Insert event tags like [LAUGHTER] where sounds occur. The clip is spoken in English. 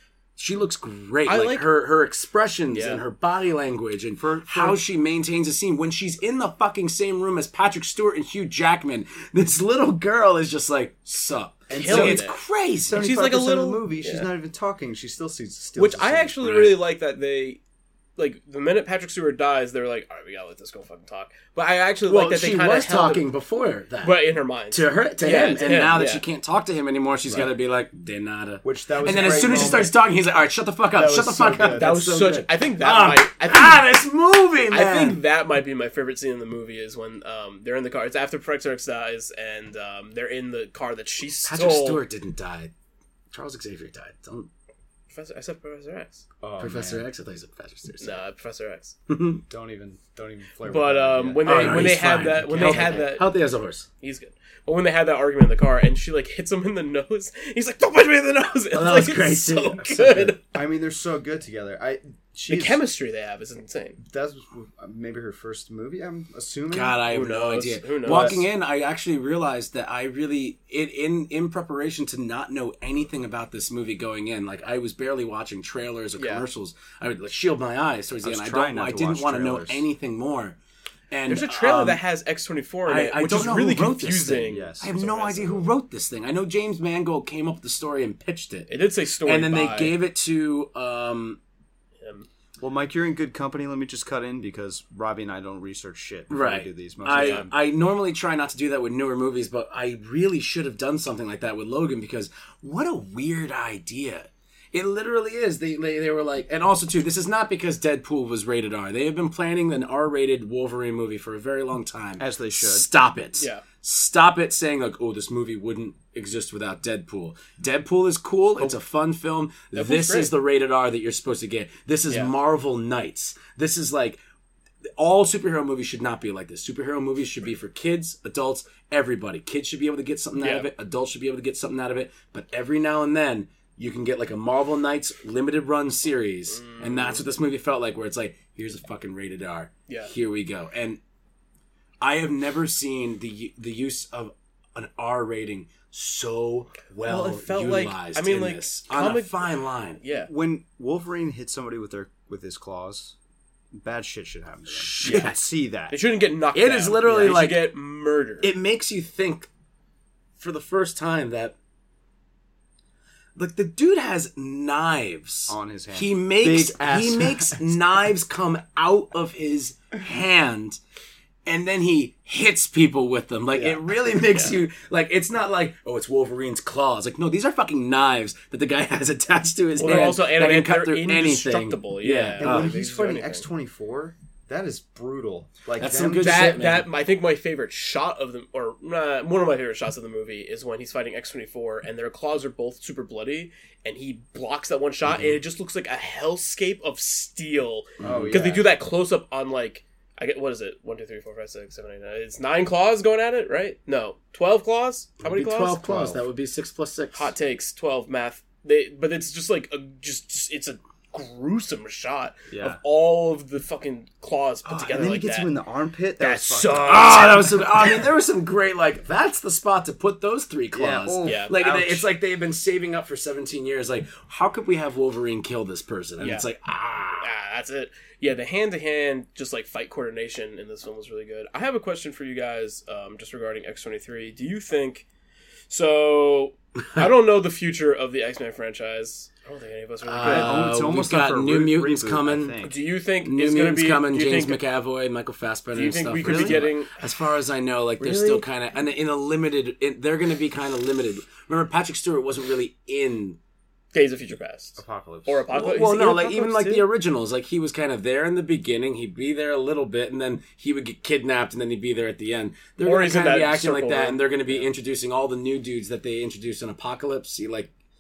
She looks great. I like, like- her her expressions Yeah. and her body language and For- for- how she maintains a scene when she's in the fucking same room as Patrick Stewart and Hugh Jackman. This little girl is just like sup. And so Killing it's it. crazy. she's like 75% a of the little- movie. She's yeah. not even talking. She still sees. Still Which sees I it. actually right. really like that they. Like the minute Patrick Stewart dies, they're like, "All right, we gotta let this go fucking talk." But I actually well, like that they she kind of was talking before that. but in her mind. to her to Yeah, him, to and him, now that yeah. she can't talk to him anymore, she's got to be like de nada. Which that was. and then a as great soon as she moment. starts talking, he's like, "All right, shut the fuck up, That shut the was so fuck up." good. that That's so was such. good. I think that Ah, might. I think ah, this movie, I man. think that might be my favorite scene in the movie is when um, they're in the car. It's after Patrick Stewart dies, and um, they're in the car that she stole. Patrick Stewart didn't die. Charles Xavier died. Don't Professor, I said Professor X. Oh, Professor man. X. I thought he said Patrick Stewart. No, Professor X. Don't even. Don't even. Flirt But with um, that. when they Oh, no, when they he's had fine. that when Okay. they had that Healthy as a horse. he's good. But when they had that argument in the car, and she like hits him in the [LAUGHS] nose, he's like, "Don't punch me in the nose." [LAUGHS] It's Oh, that like, was it's great, So too. good. So good. I mean, they're so good together. I. The She's, chemistry they have is insane. That's uh, maybe her first movie. I'm assuming. God, I have Who no knows? idea. Who knows? Walking in, I actually realized that I really it in in preparation to not know anything about this movie going in. Like I was barely watching trailers or Yeah. commercials. I would like, shield my eyes towards I the was end. I trying don't. not I to didn't watch want to know trailers. anything more. And There's a trailer um, that has X twenty four in I- it, I which don't is know really who wrote this confusing. thing, yes. I have no idea who wrote this thing. I know James Mangold came up with the story and pitched it. It did say story, and then they by gave it to um him. Well, Mike, you're in good company. Let me just cut in because Robbie and I don't research shit. before right We do these most of the I, time. I normally try not to do that with newer movies but i really should have done something like that with logan because what a weird idea it literally is they, they they were like and also too this is not because deadpool was rated r they have been planning an r-rated wolverine movie for a very long time As they should. stop it Yeah. stop it saying like oh this movie wouldn't exist without deadpool deadpool is cool it's Oh. a fun film this great. is the rated r that you're supposed to get this is Yeah. marvel knights this is like all superhero movies should not be like this. Superhero movies should be for kids, adults, everybody. Kids should be able to get something out of Yeah. it. Adults should be able to get something out of it. But every now and then, you can get like a Marvel Knights limited run series, and that's what this movie felt like. Where it's like, here's a fucking rated R. Yeah. Here we go. And I have never seen the the use of an R rating so well, Well, it felt like- utilized. I mean, in like, this. on a comic- fine line. Yeah. When Wolverine hits somebody with their with his claws, bad shit should happen. To them. Shit. I see that. They shouldn't get knocked It is down. literally They should like- get murdered. it makes you think for the first time that like the dude has knives On his hand. He makes Big ass [LAUGHS] he makes knives come out of his hand and then he hits people with them. Like it really makes you like it's not like oh it's Wolverine's claws. Like no, these are fucking knives that the guy [LAUGHS] has attached to his well, hand. they're also that can animated. cut They're through anything. indestructible. Yeah. And Uh, when They he's can do fighting anything. X twenty four, that is brutal. Like That's them- some good that shit, man. that I think my favorite shot of the or uh, one of my favorite shots of the movie is when he's fighting X twenty four and their claws are both super bloody and he blocks that one shot Mm-hmm. and it just looks like a hellscape of steel Oh, because they yeah. do that close up on like I get what is it one two three four five six seven eight nine it's nine claws going at it right no twelve claws how many It'd be claws Twelve claws. Twelve. That would be six plus six. hot takes 12 math they but it's just like a just, just- it's a gruesome shot of Yeah. all of the fucking claws put Ah, together and then like he gets that him in the armpit. that That, was fucking- Ah, sucks Oh, [LAUGHS] that was some, I mean, there was some great like. That's the spot to put those three Yeah, claws. oh, Yeah. Like ouch. they, it's like they've been saving up for 17 years. Like, how could we have Wolverine kill this person? And Yeah. it's like, ah, ah, that's it yeah the hand-to-hand just like fight coordination in this film was really good i have a question for you guys um, just regarding x23 do you think so i don't know the future of the x-men franchise i don't think any of us really Uh, Oh, it's we've almost got up for a New re- Mutants reboot, I coming. do. think. do you think New is going Mutants to be coming. do you James think, McAvoy, Michael Fassbender. do you and think stuff. we could Really? be getting As far as I know, like they're Really? still kind of and in a limited. In, they're going to be kind of limited. Remember, Patrick Stewart wasn't really in. days of future past apocalypse. or apocalypse well, Is it no, like even Apocalypse like too? the originals, like he was kind of there in the beginning. He'd be there a little bit, and then he would get kidnapped, and then he'd be there at the end. They're Or going he's to in kind of be that acting like circle, that, right? and they're going to be introducing all the new dudes that they introduced in Apocalypse. See, like